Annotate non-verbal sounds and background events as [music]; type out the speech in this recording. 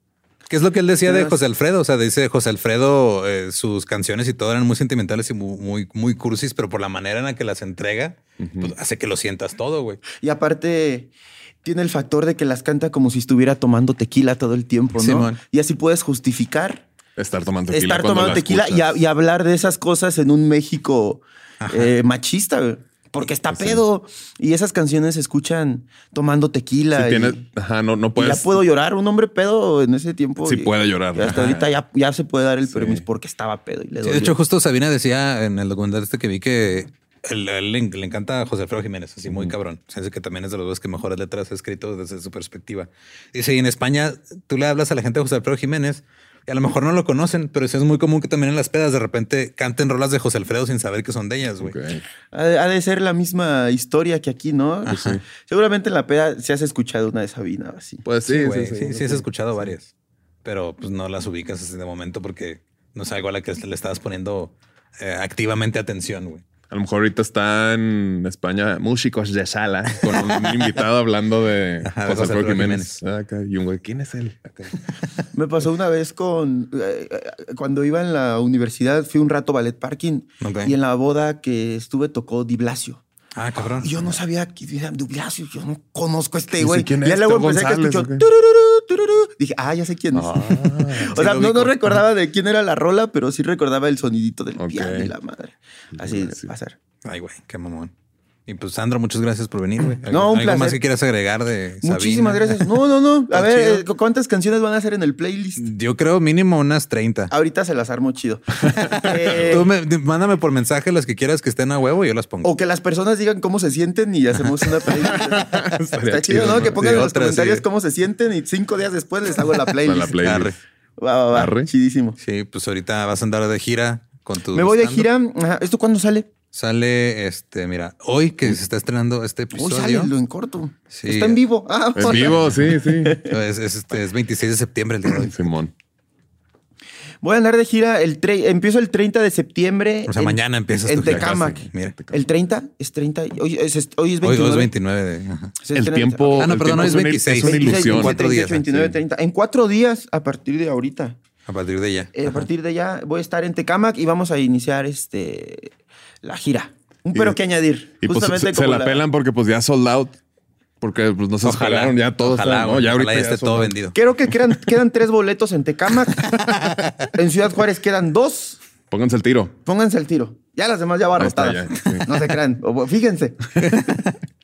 ¿Qué es lo que él decía de Además- José Alfredo? O sea, dice José Alfredo, eh, sus canciones y todo eran muy sentimentales y muy, muy, muy cursis, pero por la manera en la que las entrega, pues, hace que lo sientas todo, güey. Y aparte tiene el factor de que las canta como si estuviera tomando tequila todo el tiempo, ¿no? Simón. Y así puedes justificar Estar tomando tequila. estar cuando tomando la tequila y, escuchas. a- y hablar de esas cosas en un México eh, machista, güey. porque está pedo. Y esas canciones se escuchan tomando tequila. Si y, tienes- ajá, no, no y ya puedes. puedo llorar, un hombre pedo en ese tiempo. Sí y- puede llorar, y hasta ajá. ahorita ya, ya se puede dar el Sí. permiso porque estaba pedo y le Sí, dolió. de hecho, justo Sabina decía en el documental este que vi que él, él le, le encanta a José Alfredo Jiménez, así muy cabrón. Se dice que también es de los dos que mejores letras ha escrito desde su perspectiva. Dice, y en España tú le hablas a la gente de José Alfredo Jiménez y a lo mejor no lo conocen, pero sí es muy común que también en las pedas de repente canten rolas de José Alfredo sin saber que son de ellas, güey. Ok. Ha de, ha de ser la misma historia que aquí, ¿no? Ajá. Seguramente en la peda se has escuchado una de Sabina o así. Pues sí, Sí, sí, güey, sí, sí, sí, has escuchado varias, pero pues no las ubicas así de momento porque no es algo a la que le estabas poniendo eh, activamente atención, güey. A lo mejor ahorita está en España músicos de sala con [laughs] un invitado hablando de Ajá, de José José Alfredo Alfredo Jiménez. Ah, acá. Y un güey, ¿quién es él? Acá. Me pasó una vez con eh, eh, cuando iba en la universidad, fui un rato a ballet parking Ok. y en la boda que estuve tocó Di Blasio. Ah, cabrón. Y yo no sabía que era Di Blasio, yo no conozco a este Sí, güey. sí, ¿quién y ya es? luego ¿Teo empecé a González escuchar o qué? tururú, tururú. Dije, ah, ya sé quién es. [laughs] o sea, lo no, no ubico. recordaba de quién era la rola, pero sí recordaba el sonidito del Ok. piano y la madre. Así Sí. va a ser. Ay, güey, qué mamón. Y pues, Sandro, muchas gracias por venir, [clears throat] güey. No, un ¿Algo más placer. que quieras agregar de Sabina? Muchísimas gracias. No, no, no. A Está ver, chido. eh, ¿cuántas canciones van a hacer en el playlist? Yo creo mínimo unas 30. Ahorita se las armo chido. [laughs] Eh, Tú me- de- mándame por mensaje las que quieras que estén a huevo y yo las pongo. O que las personas digan cómo se sienten y hacemos [laughs] una playlist. Está chido, ¿no? Que pongan Sí, en los otra, comentarios sí. cómo se sienten y cinco días después les hago la A playlist. la playlist. Arre. [laughs] Va, va, va. Arre. Chidísimo. Sí, pues ahorita vas a andar de gira con tu. Me voy de stand-up. gira. Ajá, ¿Esto cuándo sale? Sale este, mira, hoy que se está estrenando este Hoy episodio. sale lo en corto. Sí. Está en vivo. Ah, En vivo, sí, sí. [laughs] es, es, este, es 26 de septiembre el día de hoy. Simón. Voy a andar de gira. El tre- empiezo el 30 de septiembre. O sea, en- mañana empiezas En tu gira. Tecámac. Casi, mira. ¿El 30? ¿Es 30? Hoy es, es- hoy es Hoy 29. es 29 de. ajá. Es El 30. tiempo. Ah, no, el perdón, tiempo no, es una- 26. Es una 26, ilusión. 27, Cuatro días, 28, 29, sí. 30. En cuatro días a partir de ahorita. A partir de ya. Eh, a Ajá. partir de allá voy a estar en Tecámac y vamos a iniciar este la gira. Un pero Y- que añadir. Y pues se, se como la pelan porque pues ya sold out. Porque pues nos esperaron ya todos. Ojalá, ¿no? güey, ya ahorita ojalá ya esté sold todo out. vendido. Creo que quedan, quedan tres boletos [laughs] en Tecámac. en Ciudad Juárez quedan dos. Pónganse el tiro. Pónganse el tiro. Ya las demás ya van Ahí está, rotadas. ya, sí. No se crean. O- [laughs] Fíjense.